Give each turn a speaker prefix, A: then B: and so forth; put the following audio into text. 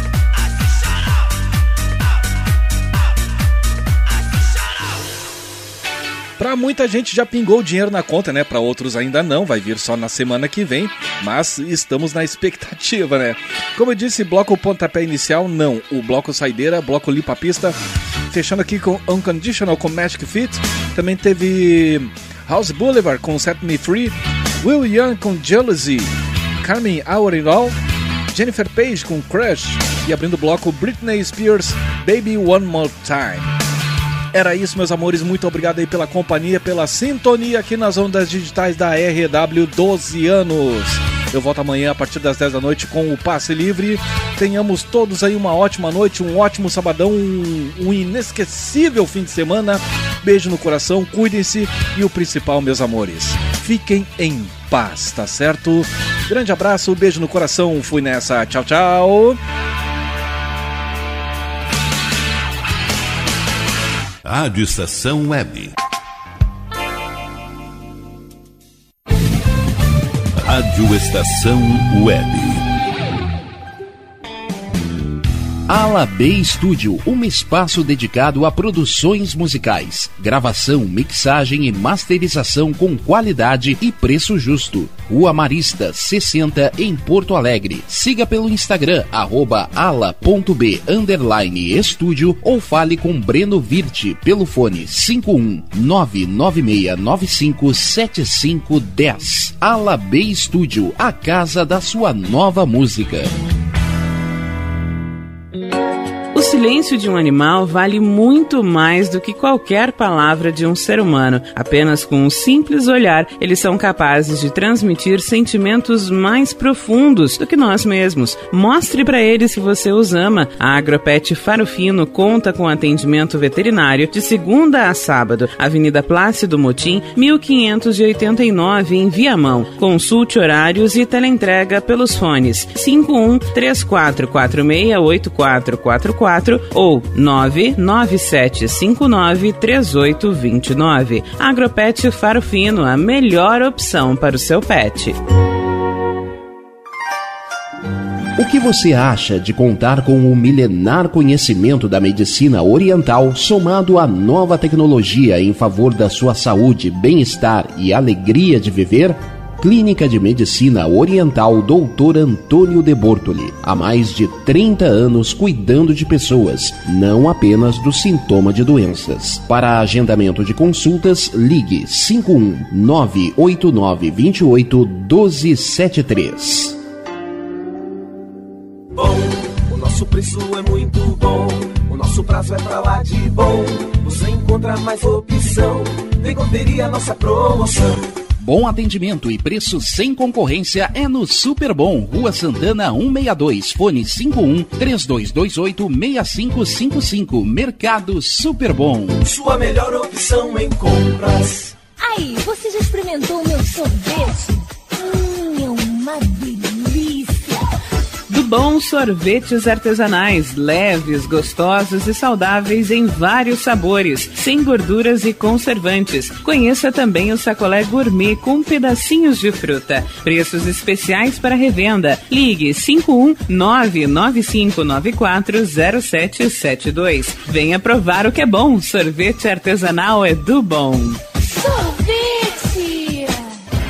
A: Muita gente já pingou o dinheiro na conta, né? Pra outros ainda não, vai vir só na semana que vem, mas estamos na expectativa, né? Como eu disse, bloco pontapé inicial, não. O bloco saideira, bloco limpa pista, fechando aqui com Unconditional com Magic Fit. Também teve House Boulevard com Set Me Free, Will Young com Jealousy, Carmen Hour and All, Jennifer Page com Crush e abrindo o bloco Britney Spears Baby One More Time. Era isso, meus amores. Muito obrigado aí pela companhia, pela sintonia aqui nas ondas digitais da RW 12 anos. Eu volto amanhã a partir das 10 da noite com o Passe Livre. Tenhamos todos aí uma ótima noite, um ótimo sabadão, um, um inesquecível fim de semana. Beijo no coração, cuidem-se e o principal, meus amores, fiquem em paz, tá certo? Grande abraço, beijo no coração. Fui nessa. Tchau, tchau.
B: Rádio Estação Web. Rádio Estação Web.
C: Ala B Studio, um espaço dedicado a produções musicais, gravação, mixagem e masterização com qualidade e preço justo. Rua Marista, 60, em Porto Alegre. Siga pelo Instagram, arroba ala.b estúdio ou fale com Breno Virte pelo fone 51996957510. Ala B Studio, a casa da sua nova música.
D: Silêncio de um animal vale muito mais do que qualquer palavra de um ser humano. Apenas com um simples olhar, eles são capazes de transmitir sentimentos mais profundos do que nós mesmos. Mostre para eles que você os ama. A Agropet Faro Fino conta com atendimento veterinário de segunda a sábado. Avenida Plácido Motim, 1589 em Viamão. Consulte horários e teleentrega pelos fones 51 3446 8444 ou 997593829. Agropet Faro Fino, a melhor opção para o seu pet.
C: O que você acha de contar com o milenar conhecimento da medicina oriental somado à nova tecnologia em favor da sua saúde, bem-estar e alegria de viver? Clínica de Medicina Oriental Dr. Antônio de Bortoli. Há mais de 30 anos cuidando de pessoas, não apenas do sintoma de doenças. Para agendamento de consultas, ligue 5198928 1273.
E: bom. O nosso preço é muito bom. O nosso prazo é pra lá de bom. Você encontra mais opção. Vem conferir a nossa promoção.
C: Bom atendimento e preço sem concorrência é no Super Bom, Rua Santana 162, fone 51 3228 6555. Mercado Super Bom.
E: Sua melhor opção em compras.
F: Aí, você já experimentou o meu sorvete? Hum, é uma delícia.
D: Bom Sorvetes Artesanais, leves, gostosos e saudáveis em vários sabores, sem gorduras e conservantes. Conheça também o sacolé gourmet com pedacinhos de fruta. Preços especiais para revenda. Ligue 51995940772. Venha provar o que é bom. Sorvete artesanal é do bom.
F: Sorvete!